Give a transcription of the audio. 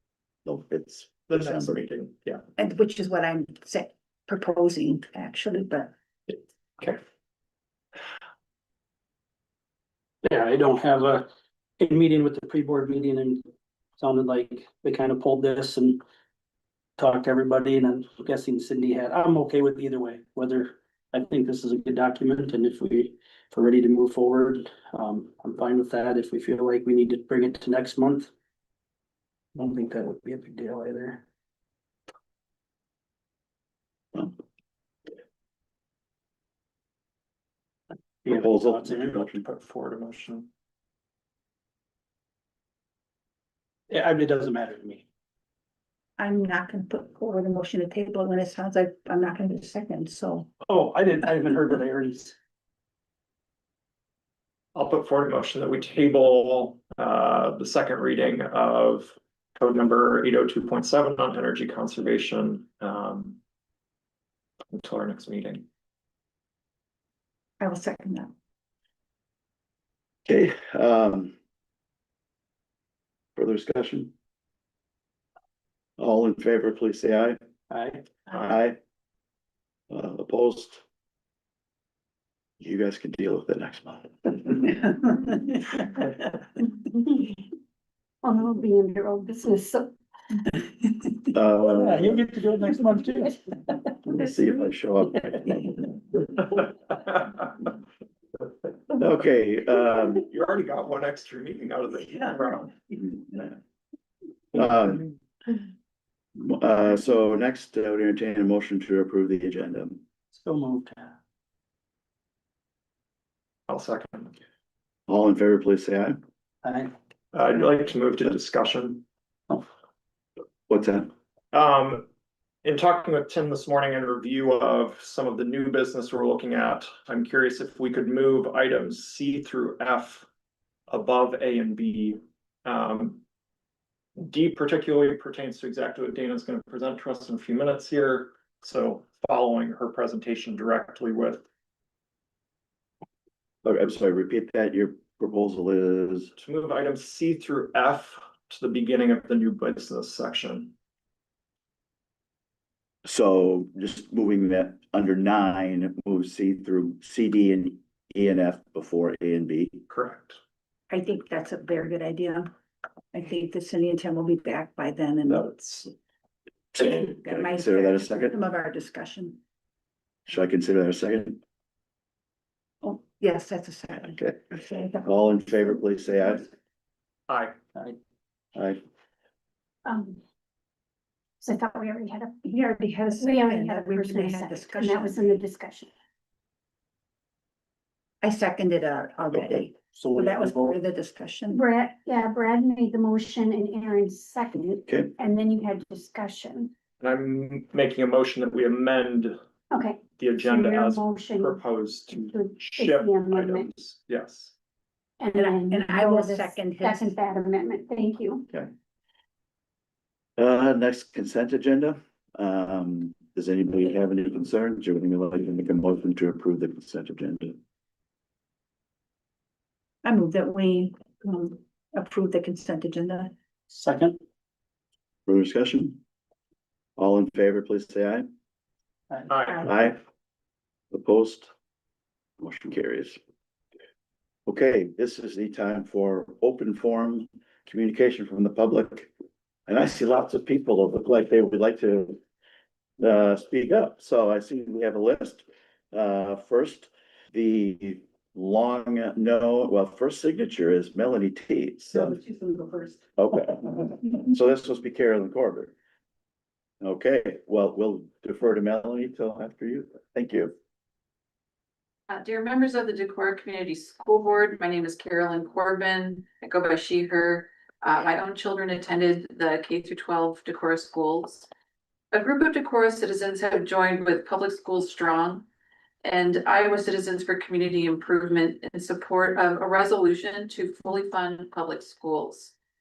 no, it's, The next meeting, yeah. and which is what I'm sa- proposing actually, but Yeah, I don't have a, a meeting with the pre-board meeting and sounded like they kind of pulled this and talked to everybody and I'm guessing Cindy had, I'm okay with either way, whether I think this is a good document and if we, if we're ready to move forward, um, I'm fine with that. If we feel like we need to bring it to next month. I Don't think that would be a big deal either. Do you have any Proposal. thoughts, Aaron? Motion put forward a motion. Yeah, I mean, it doesn't matter to me. I'm not gonna put forward a motion to table when it sounds like I'm not gonna do second, so. Oh, I didn't, I haven't heard that I already. I'll put forward a motion that we table uh the second reading of code number eight oh two point seven on energy conservation um. Until our next meeting. I will second that. okay, um. Further discussion? All in favor, please say aye. I, Aye. Uh, opposed? You guys can deal with it next month. Uh, Well, it'll be in your own business, so Uh, Oh, you'll get to do it next month too. let's see if I show up. Okay, um, You already got one extra meeting out of the. Um, uh, so next, I would entertain a motion to approve the agenda. So moved. I'll second. All in favor, please say aye. I, Uh, I'd like to move to discussion. What's that? Um, in talking with Tim this morning in review of some of the new business we're looking at, I'm curious if we could move items C through F above A and B. Um, D particularly pertains to exactly what Dana's gonna present to us in a few minutes here, so following her presentation directly with Oh, I'm sorry, repeat that. Your proposal is, to move items C through F to the beginning of the new business section. so just moving that under nine, move C through C, D and E and F before A and B. Correct. I think that's a very good idea. I think that Cindy and Tim will be back by then and. That's. Can That I might consider that a Some second? of our discussion. Should I consider that a second? Oh, yes, that's a second. Okay, all in favor, please say aye. Aye. I, Aye. um. So I thought we already had a, We already had a. we already second, had a we already person had second, and that discussion. was in the discussion. I seconded it already. so So we that have was to part of vote. the discussion. Brad, yeah, Brad made the motion and Aaron seconded, Okay, and then you had discussion. And I'm making a motion that we amend Okay. the so agenda your as Motion. proposed to to- is shift the amendment, items, yes. And And I- then. and I will Lois second his- Second that amendment, thank you. uh, next consent agenda. Um, does anybody have any concerns or would you like to make a motion to approve the consent agenda? I move that we um approve the consent agenda. Second, Further discussion? All in favor, please say aye. Aye. Aye. Opposed? Motion carries. Okay, this is the time for open forum communication from the public. And I see lots of people that look like they would like to uh, speak up, so I see we have a list. Uh, first, the long, no, well, first signature is Melanie T, so, she's gonna go first. okay. So this must be Carolyn Corbett. Okay, well, we'll defer to Melanie till after you. Thank you. Uh, dear members of the Decorah Community School Board, my name is Carolyn Corbin. I go by she, her. Uh, my own children attended the K through twelve Decorah schools. A group of Decorah citizens have joined with Public Schools Strong and Iowa Citizens for Community Improvement in support of a resolution to fully fund public schools.